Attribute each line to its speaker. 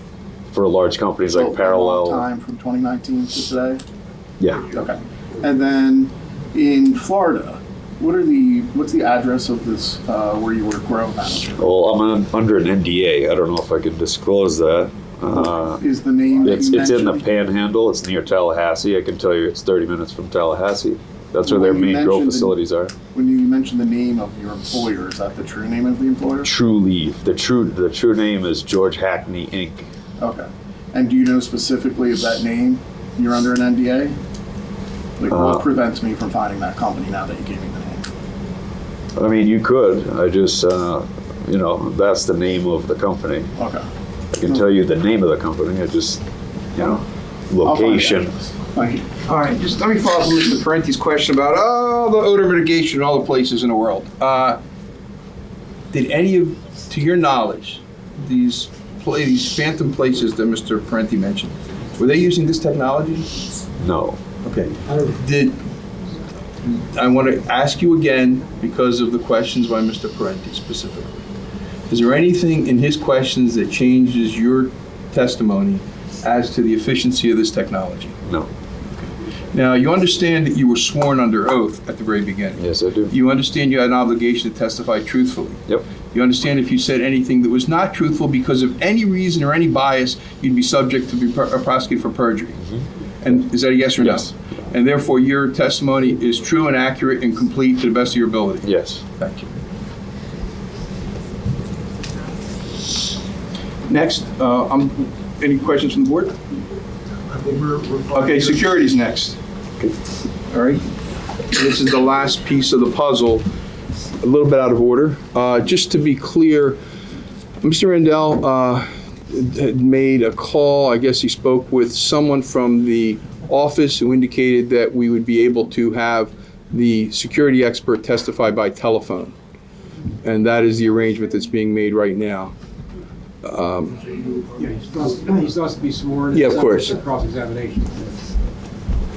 Speaker 1: for large companies
Speaker 2: So, a
Speaker 1: like
Speaker 2: long
Speaker 1: Parallel.
Speaker 2: Time from 2019 to today?
Speaker 1: Yeah.
Speaker 2: Okay. And then in Florida, what are the what's the address of this uh, where you were grow manager?
Speaker 1: Well, I'm on, under an NDA. I don't know if I can disclose that. Uh,
Speaker 2: Is the name that
Speaker 1: It's,
Speaker 2: you
Speaker 1: it's in the
Speaker 2: mentioned-
Speaker 1: panhandle. It's near Tallahassee. I can tell you it's 30 minutes from Tallahassee. That's where their
Speaker 2: Well, you
Speaker 1: main grow
Speaker 2: mentioned-
Speaker 1: facilities are.
Speaker 2: when you mentioned the name of your employer? Is that the true name of the employer?
Speaker 1: True Leaf. The true the true name is George Hackney Inc.
Speaker 2: Okay. And do you know specifically of that name? You're under an NDA. Like
Speaker 1: Uh,
Speaker 2: what prevents me from finding that company now that you gave me the name?
Speaker 1: I mean, you could. I just, uh, you know, that's the name of the company.
Speaker 2: Okay.
Speaker 1: I can tell you the name of the company. I just, you know,
Speaker 2: I'll find the
Speaker 1: location.
Speaker 2: address. Thank you.
Speaker 3: All right, just let me follow up on Mr. Parenti's question about all the odor mitigation in all the places in the world. Uh, Did any of, to your knowledge, these pla- these phantom places that Mr. Parenti mentioned, were they using this technology?
Speaker 1: No.
Speaker 3: Okay. Did, I want to ask you again because of the questions by Mr. Parenti specifically. Is there anything in his questions that changes your testimony as to the efficiency of this technology?
Speaker 1: No.
Speaker 3: Now, you understand that you were sworn under oath at the very beginning.
Speaker 1: Yes, I do.
Speaker 3: You understand you had an obligation to testify truthfully.
Speaker 1: Yep.
Speaker 3: You understand if you said anything that was not truthful because of any reason or any bias, you'd be subject to be per- uh, prosecuted for perjury. And is that a yes or no?
Speaker 1: Yes.
Speaker 3: And therefore, your testimony is true and accurate and complete to the best of your ability.
Speaker 1: Yes.
Speaker 3: Thank you. Next, uh, um, any questions from the board? Okay, security's next. All right. This is the last piece of the puzzle, a little bit out of order. Uh, Just to be clear, Mr. Rendell uh, had made a call, I guess he spoke with someone from the office who indicated that we would be able to have the security expert testify by telephone. And that is the arrangement that's being made right now.
Speaker 4: Yeah, he's supposed, he's supposed to be sworn.
Speaker 3: Yeah, of course.
Speaker 4: Subject to Cross-examination.